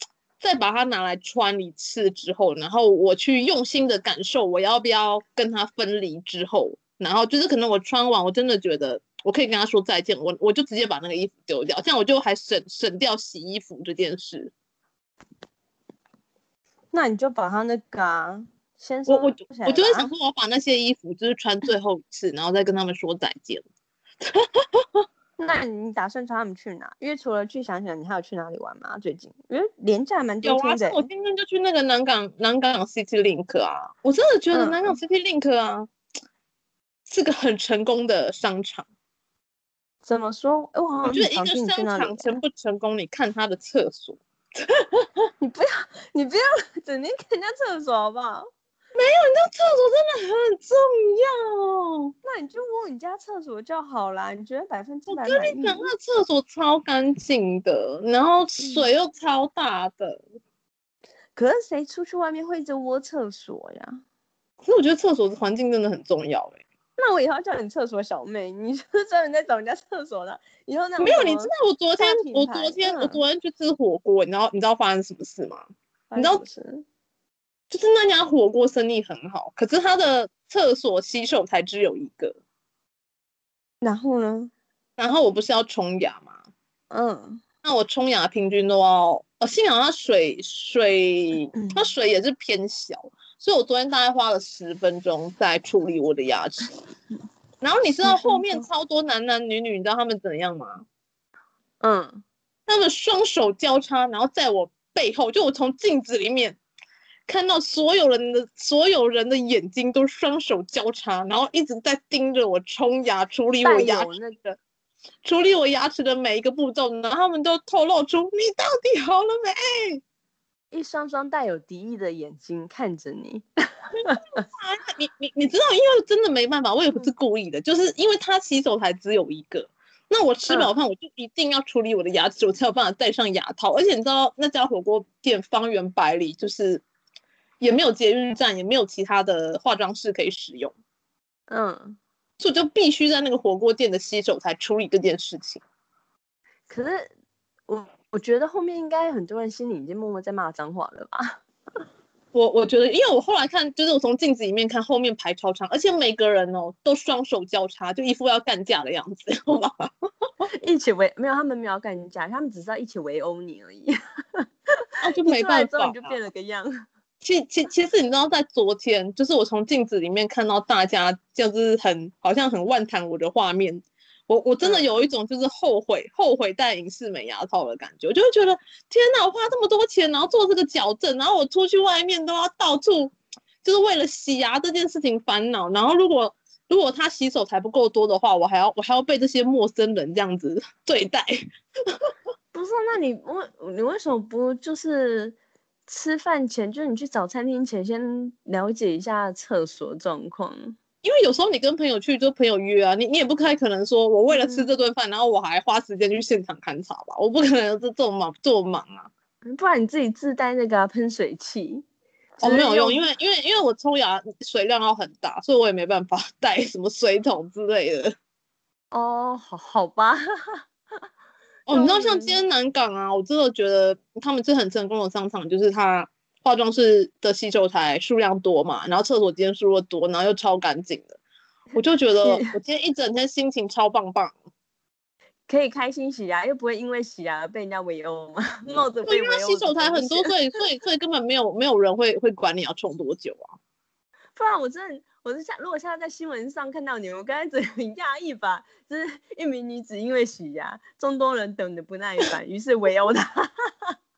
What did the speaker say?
再把它拿来穿一次之后，然后我去用心的感受，我要不要跟它分离之后，然后就是可能我穿完，我真的觉得我可以跟他说再见，我我就直接把那个衣服丢掉，这样我就还省省掉洗衣服这件事。那你就把它那个、啊。我我我就是想说，我把那些衣服就是穿最后一次，然后再跟他们说再见。那你打算穿他们去哪？因为除了去想想，你还有去哪里玩吗？最近因为廉价蛮多天的。有啊，我今天就去那个南港南港 City Link 啊，我真的觉得南港 City Link 啊、嗯、是个很成功的商场。怎么说？我好像觉得一个商场成不成功，你看它的厕所。你不要你不要整天看人家厕所好不好？没有，你知道厕所真的很重要哦。那你就摸你家厕所就好啦。你觉得百分之百？我跟你讲，那厕所超干净的，然后水又超大的。嗯、可是谁出去外面会一直窝厕所呀？可是我觉得厕所的环境真的很重要哎。那我以后要叫你厕所小妹，你是专门在找人家厕所的。以后那没有，你知道我昨天我昨天、嗯、我昨天去吃火锅，你知道你知道发生什么事吗？你知道是？就是那家火锅生意很好，可是他的厕所洗手台只有一个。然后呢？然后我不是要冲牙吗？嗯。那我冲牙平均都要，哦，幸好它水水，它水也是偏小，所以我昨天大概花了十分钟在处理我的牙齿。然后你知道后面超多男男女女，你知道他们怎样吗？嗯。他们双手交叉，然后在我背后，就我从镜子里面。看到所有人的所有人的眼睛都双手交叉，然后一直在盯着我冲牙，处理我牙齿那个，处理我牙齿的每一个步骤，然后他们都透露出你到底好了没？一双双带有敌意的眼睛看着你。你你你知道，因为真的没办法，我也不是故意的，就是因为他洗手台只有一个，那我吃饱饭我就一定要处理我的牙齿，我才有办法戴上牙套。而且你知道那家火锅店方圆百里就是。也没有捷运站，也没有其他的化妆室可以使用，嗯，所以就必须在那个火锅店的洗手台处理这件事情。可是我我觉得后面应该很多人心里已经默默在骂脏话了吧？我我觉得，因为我后来看，就是我从镜子里面看，后面排超长，而且每个人哦都双手交叉，就一副要干架的样子，好吧？一起围没有，他们没有干架，他们只是要一起围殴你而已。啊，就 没办法，你就变了个样。其其其实你知道，在昨天，就是我从镜子里面看到大家就是很好像很万谈我的画面，我我真的有一种就是后悔、嗯、后悔戴隐适美牙套的感觉，我就会觉得天哪，我花这么多钱，然后做这个矫正，然后我出去外面都要到处就是为了洗牙这件事情烦恼，然后如果如果他洗手台不够多的话，我还要我还要被这些陌生人这样子 对待。不是，那你为你为什么不就是？吃饭前就是你去找餐厅前，先了解一下厕所状况。因为有时候你跟朋友去，就朋友约啊，你你也不太可能说我为了吃这顿饭，嗯、然后我还花时间去现场勘察吧？我不可能这这么忙这么忙啊。不然你自己自带那个喷、啊、水器。哦，没有用，因为因为因为我冲牙水量要很大，所以我也没办法 带什么水桶之类的。哦，好好吧。哦，你知道像今天南港啊，我真的觉得他们是很成功的商场，就是他化妆室的洗手台数量多嘛，然后厕所间数又多，然后又超干净的，我就觉得我今天一整天心情超棒棒，可以开心洗牙，又不会因为洗牙而被人家围殴嘛，帽子被围殴。因为洗手台很多，所以所以所以根本没有没有人会会管你要冲多久啊，不然我真的。我是下，如果现在在新闻上看到你，我刚才 很讶异吧？就是一名女子因为洗牙，众多人等的不耐烦，于是围殴她，超智